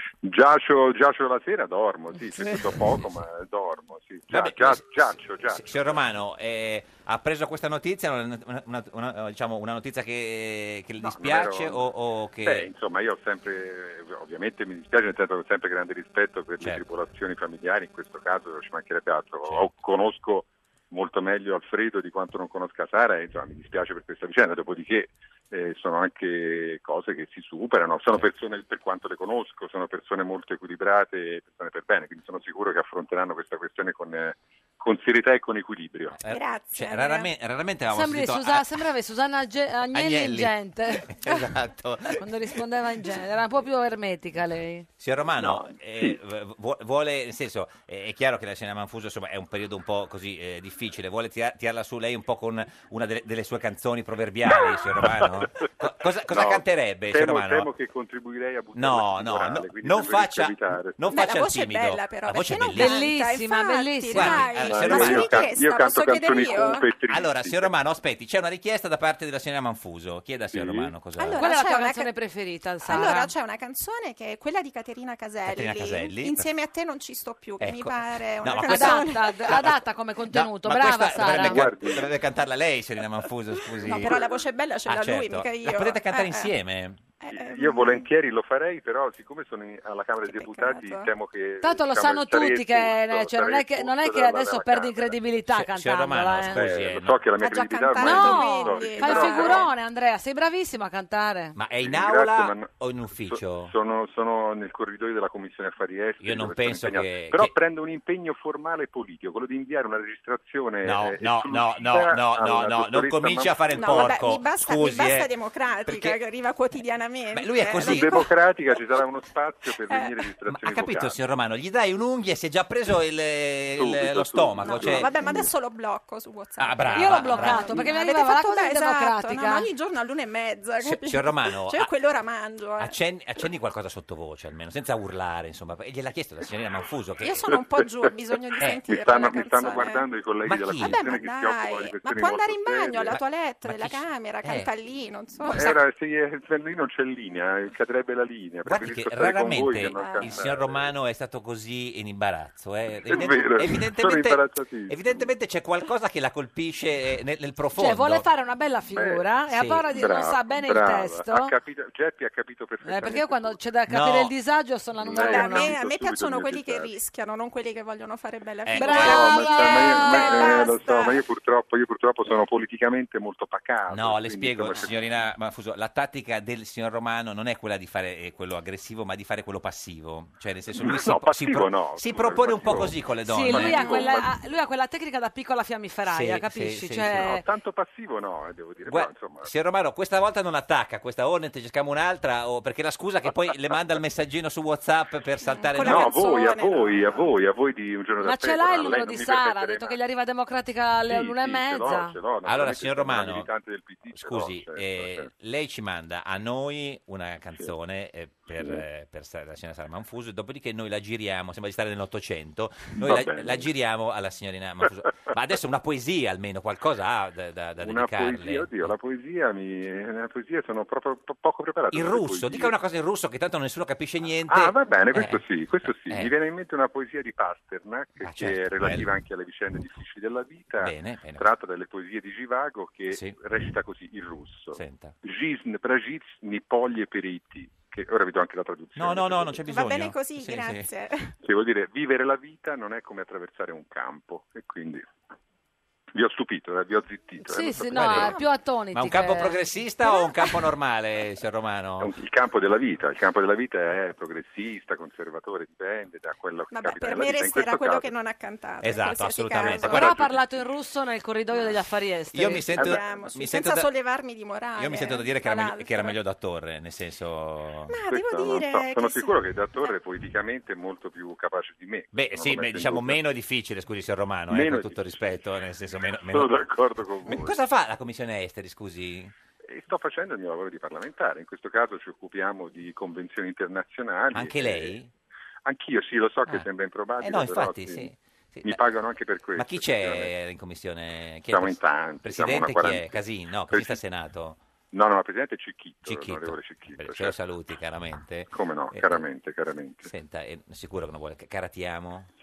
Giacio, giacio la sera, dormo, sì, cerco poco, ma dormo, sì. Gia- Vabbè, gia- ma s- giaccio, giaccio. Signor Romano, eh, ha preso questa notizia, una, una- una- diciamo, una notizia che, che le dispiace non ero- o, o che... Beh, insomma, io ho sempre, ovviamente mi dispiace, nel senso che ho sempre grande rispetto per le Certo. tribolazioni familiari, in questo caso ci mancherebbe altro. Ho- Conosco molto meglio Alfredo di quanto non conosca Sara e insomma, mi dispiace per questa vicenda, dopodiché eh, sono anche cose che si superano, sono Certo. persone per quanto le conosco, sono persone molto equilibrate, e persone per bene, quindi sono sicuro che affronteranno questa questione con, eh, con serietà e con equilibrio. Eh, cioè, raramente, raramente avevamo Sembri sentito... Susa- sembrava Susanna Agge- Agnelli, eh. Agnelli. ingente. Esatto. Quando rispondeva in genere, era un po' più ermetica lei. Signor Romano, eh, vu- vu- vuole, nel senso, eh, è chiaro che la scena Manfuso insomma, è un periodo un po' così eh, difficile, vuole tira- tirarla su lei un po' con una delle, delle sue canzoni proverbiali, signor Romano? Co- cosa cosa No, canterebbe, signor temo, Romano? temo che contribuirei a buttare No, no, no, non faccia, non Beh, la faccia il voce è timido. bella, però, la voce è perché non bellissima. Bellissima, bellissima. Guardi, allora, signor Ma Romano- io can- io canto canzoni cupe e tristi. Allora, signor Romano, aspetti, c'è una richiesta da parte della signora Manfuso. Chieda a signor Romano cosa Allora, Qual è la c'è cioè, tua una canzone ca- preferita, Sara? Allora c'è una canzone che è quella di Caterina Caselli. Caterina Caselli. Insieme a te non ci sto più, che mi Ecco. pare una No, ma canzone. Adatta, ad- adatta come contenuto, No, ma brava questa Sara. Dovrebbe, can- dovrebbe cantarla lei, signorina Manfuso, scusi. No, però la voce bella ce Ah, l'ha lui, certo. mica io. La potete cantare Eh, eh. insieme? Io volentieri lo farei, però siccome sono in- alla Camera dei Deputati temo che... Tanto lo diciamo, sanno sarei tutti che, espulso, cioè, non sarei è che, non è espulso che dalla- adesso dalla perdi credibilità Signor cantandola. Romano, eh. scusi. Camera. eh, Eh, lo so che la mia Ha già credibilità ormai cantato, è No, storica, fai il però- eh, figurone Andrea, sei bravissimo a cantare. Ma è in Grazie, aula ma no- o in ufficio? so- sono, sono nel corridoio della Commissione Affari Esteri. Io non dove sono penso impegnato. che- Però che- prendo un impegno formale e politico, quello di inviare una registrazione... No, eh, no, no, no, no, esclusiva no, alla no, non dottoressa comincia a Manfredi. fare il No, vabbè, porco. mi basta, mi Scusi, basta eh, eh. democratica perché- che arriva quotidianamente. Beh, lui è così. Su democratica ci sarà uno spazio Eh, per le mie registrazioni Ha capito, vocali. signor Romano? Gli dai un'unghia e si è già preso il, il- Subito, lo subito. stomaco. No, cioè- Vabbè, ma adesso lo blocco su WhatsApp. Ah, brava, Io l'ho brava. bloccato perché mi Avete arrivava la fatto cosa bene, esatto, democratica. no, ogni giorno all'una e mezza. Sì, capito? signor Romano, Cioè, ah- quell'ora mangio. eh. Accendi, accendi qualcosa sottovoce almeno, senza urlare, insomma. E gliel'ha chiesto la signorina Manfuso. Che... Io sono un po' giù, ho bisogno di Eh, sentire mi stanno, la mi stanno canzone. guardando i colleghi Ma della chi? Vabbè, commissione ma che si occupano di dai, ma questioni può andare in molto bagno, alla serie. toilette, nella Eh. camera, canta lì, non so. Ma Era, sì, eh, lì non c'è linea, eh, cadrebbe la linea. Guardi che preferisco stare con voi raramente che Eh. non cantare. il signor Romano è stato così in imbarazzo. eh. È vero, sono imbarazzatissimo. evidentemente c'è qualcosa che la colpisce eh, nel, nel profondo. Cioè, vuole fare una bella figura Beh, e ha sì. paura di non sa bene Eh, brava. il testo. Ha capito, Geppi ha capito Eh, perfettamente. perché io quando c'è da capire No. il disagio sono la numero Lei ha a uno. me, a capito me subito piacciono il mio quelli che disagio. rischiano, non quelli che vogliono fare bella Eh, Ecco. figura. No, Eh, ma sa- ma io, ma- eh, lo so, ma Basta. io purtroppo, io purtroppo sono politicamente molto pacato. No, le quindi, spiego, insomma, se- signorina Manfuso, la tattica del signor Romano non è quella di fare eh, quello aggressivo, ma di fare quello passivo. Cioè, nel senso, lui No, si, passivo si pro- no, si scusa, propone un po' passivo. così con le donne. Sì, lui ha, dico- quella, Ah. ha- lui ha quella tecnica da piccola fiammiferaia, Sì, capisci? sì, sì, Cioè, No, tanto passivo no, eh, devo dire. Guarda, però, insomma, signor Romano, questa volta non attacca, questa o ne cerchiamo un'altra, o perché la scusa che poi le manda il messaggino su WhatsApp per saltare no, a voi, a voi, a voi, a voi di un giorno da Ma ce pecora, l'hai lei il numero non di mi Sara? Ha permetterei detto che gli arriva democratica alle Sì, l'una sì, e ce l'ho, mezza. ce l'ho, Allora, naturalmente signor sono una Romano, militante del PD, ce l'ho, Scusi, certo, eh, certo. lei ci manda a noi una canzone eh, per, eh, per sta- la signora Sara Manfuso, dopodiché noi la giriamo, sembra di stare nell'Ottocento, noi Va la, bene. la giriamo alla signorina Manfuso. Ma adesso una poesia almeno, qualcosa ha da, da, da Una dedicarle. poesia, oddio, la poesia, mi, la poesia sono proprio po- poco preparato. In per le russo, poesie. dica una cosa in russo che tanto nessuno capisce niente. Ah, va bene, questo Eh, sì, questo sì. eh. Mi viene in mente una poesia di Pasternak che è certo, relativa bello. Mm. anche alle vicende difficili della vita, Bene, bene. tratta dalle poesie di Givago che Sì. recita così in russo. Senta. Жизнь прожить не поле перейти, che ora vi do anche la traduzione. No, no, no, non c'è bisogno. Va bene così, Sì, sì. grazie. Che vuol dire vivere la vita non è come attraversare un campo e quindi vi ho stupito, eh, vi ho zittito. eh, Sì, non sì, sapete. no, è più attoniti. Ma un campo che- progressista o un campo normale, signor Romano? Il campo della vita, il campo della vita è progressista, conservatore, dipende da quello che Vabbè, capita per nella me vita. In resterà questo quello caso- che non ha cantato. in Esatto, qualsiasi assolutamente. caso. Però Guarda, ha parlato in russo nel corridoio degli affari esteri. Io mi sento- Andiamoci, mi senza sento da- sollevarmi di morale. Io mi sento da dire che era, meglio, Allora, che era meglio da torre, nel senso... Ma devo Questo non dire so, che Eh. sono se- sicuro che da Torre poeticamente è molto più capace di me. Beh, non sì, beh, lo metto in diciamo dubbio. meno difficile, scusi, signor Romano, eh, Meno con tutto rispetto, nel senso meno... Sono meno- d'accordo con Ma voi. Cosa fa la commissione esteri, scusi? e sto facendo il mio lavoro di parlamentare. In questo caso ci occupiamo di convenzioni internazionali. Anche E- lei? Anch'io, sì, lo so che sembra improbabile. Eh no, però infatti, sì, sì, sì, Mi beh, pagano anche per questo. Ma chi c'è in commissione? Chi è Siamo pres- in tanti, siamo una Presidente chi è? quarantina. Casini, no, così sta Senato. No, no, la Presidente Cicchitto, Cicchitto. l'onorevole Cicchitto. Beh, Ce lo certo. saluti caramente. Come no, Eh, caramente, caramente. Senta, è sicuro che non vuole caratiamo?